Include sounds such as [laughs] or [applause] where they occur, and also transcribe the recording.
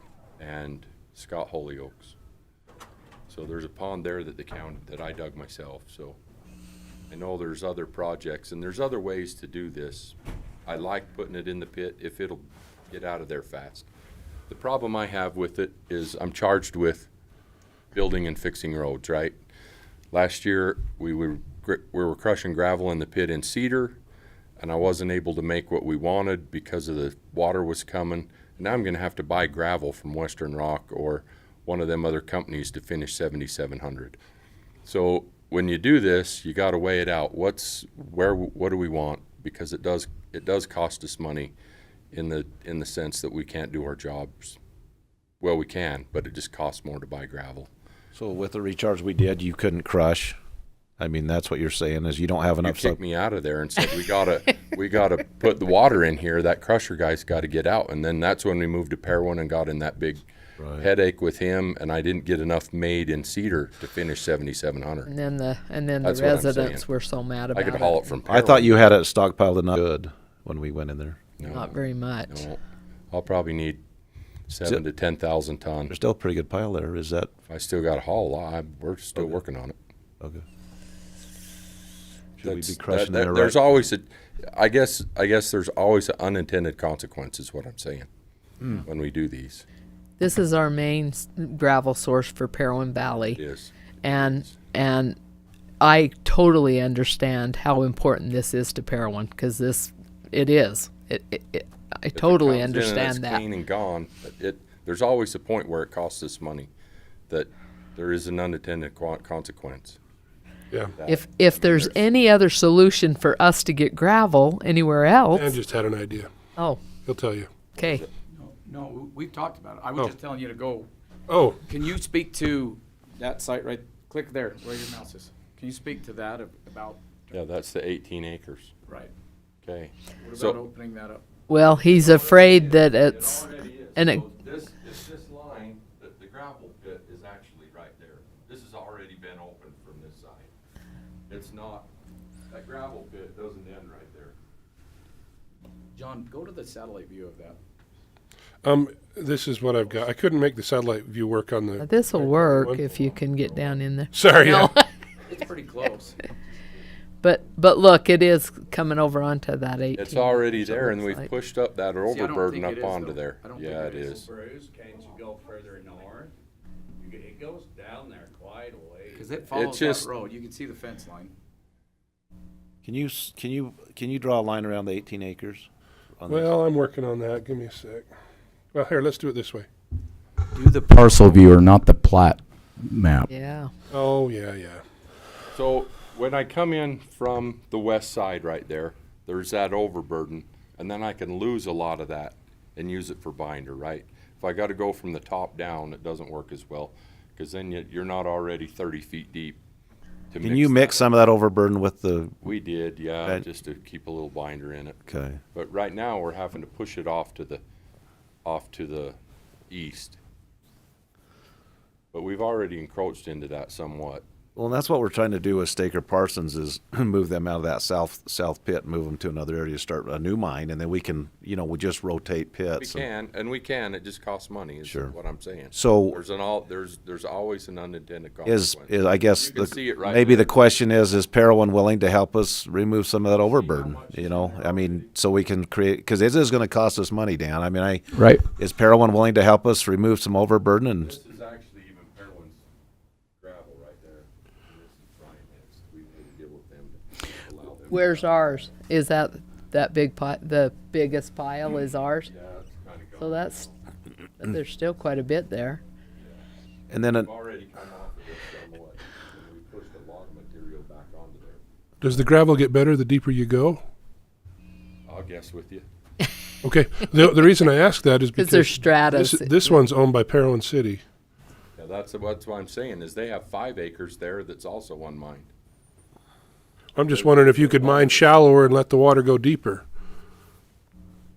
and Scott Holyoaks. So there's a pond there that the county, that I dug myself, so. I know there's other projects, and there's other ways to do this. I like putting it in the pit if it'll get out of there fast. The problem I have with it is I'm charged with building and fixing roads, right? Last year, we were, gr- we were crushing gravel in the pit in Cedar, and I wasn't able to make what we wanted because of the water was coming. And now I'm gonna have to buy gravel from Western Rock or one of them other companies to finish seventy-seven hundred. So when you do this, you got to weigh it out. What's where? What do we want? Because it does it does cost us money, in the in the sense that we can't do our jobs. Well, we can, but it just costs more to buy gravel. So with the recharge we did, you couldn't crush. I mean, that's what you're saying is you don't have You enough. kicked Sub- me out of there and said we [laughs] gotta we gotta put the water in here. That crusher guy's got to get out. And then that's when we moved to Perwin and got in that big headache with him. And I didn't get enough made in Cedar to finish seventy seven hundred. And then the and then That's the what I'm residents saying. were so mad I about could it. haul it from. I Perwin. thought you had it stockpiled enough good when we went in there. Not very much. No, I'll probably need seven to ten thousand ton. There's still a pretty good pile there. Is that I still got a haul. I, we're still working on it. okay? Should we That's- be that- crushing there? that- There's right? always a, I guess, I guess there's always an unintended consequence is what I'm saying Hmm. when we do these. This is our main s- gravel source for Parowan Valley. Yes, and and I totally understand how important this is to Parowan because this it is. It, it, it I totally Comes in and it's understand that. Clean and gone. but It there's always a point where it costs us money, that there is an unintended quan- consequence. Yeah. If if there's any other solution for us to get gravel anywhere Dan else, just had an idea. oh, He'll tell you. okay. No, we- we've talked about it. I was just telling you to go. Oh, Can you speak to that site right, click there, where your mouse is? Can you speak to that ab- about, Yeah, that's the 18 acres. right? Okay. What So- about opening that up? Well, he's afraid that it's It already is. and it- So This, it's this line, the, the gravel pit is actually right there. This has already been opened from this side. It's not, that gravel pit doesn't end right there. John, go to the satellite view of that. um, this is what I've got. I couldn't make the satellite view work on [laughs] the. this will work One- if you can get down in there. Sorry. [laughs] No. yeah. It's pretty close. But but look, it is coming over onto that 18. It's already there and looks we've like- pushed up that See, I don't overburden think up it is, onto though. there. I don't think Yeah, it it is. is. Bruce, can't you go further north? You get, it goes down there quite a ways. Because it follows that just- road. You can see the fence line. Can you s- can you can you draw a line around the 18 acres? On this? Well, I'm working on that. Give me a sec. Well, here, let's do it this way. Do the parcel viewer, not the plat map. Yeah. Oh, yeah, yeah. So when I come in from the west side right there, there's that overburden, and then I can lose a lot of that and use it for binder, right? If I gotta go from the top down, it doesn't work as well, cause then you, you're not already thirty feet deep. to Can you mix that. some of that overburden with the? We did, yeah, That- just to keep a little binder in it. Okay. But right now, we're having to push it off to the, off to the east. But we've already encroached into that somewhat. Well, and that's what we're trying to do with Staker Parsons is [clears throat] move them out of that south south pit, move them to another area, start a new mine, and then we can, you know, we just rotate We pits. and- can, and we can, it just costs money, is Sure. what I'm saying. So- There's an all, there's, there's always an unintended Is, consequence. is I guess You can the, see it right maybe there. the question is is Parowan willing to help us remove some of that overburden? You know, I mean, so we can create because it is going to cost us money, Dan. I mean, I Right. is Parowan willing to help us remove some overburden and This is actually even Parowan's gravel right there. And this is Brian Hicks. We need to deal with them to allow them. Where's ours? Is that that big pot? The biggest pile is ours. Yeah, it's kinda gone. So that's there's still quite a bit there. and then it, We've already come off of this somewhat, and we pushed a lot of material back onto there. Does the gravel get better the deeper you go? I'll guess with you. Okay. The, the reason I ask that is because Because there's stratas. this, this one's owned by Parowan City. Yeah, that's, that's what I'm saying, is they have five acres there that's also unmined. I'm just wondering if you could mine shallower and let the water go deeper.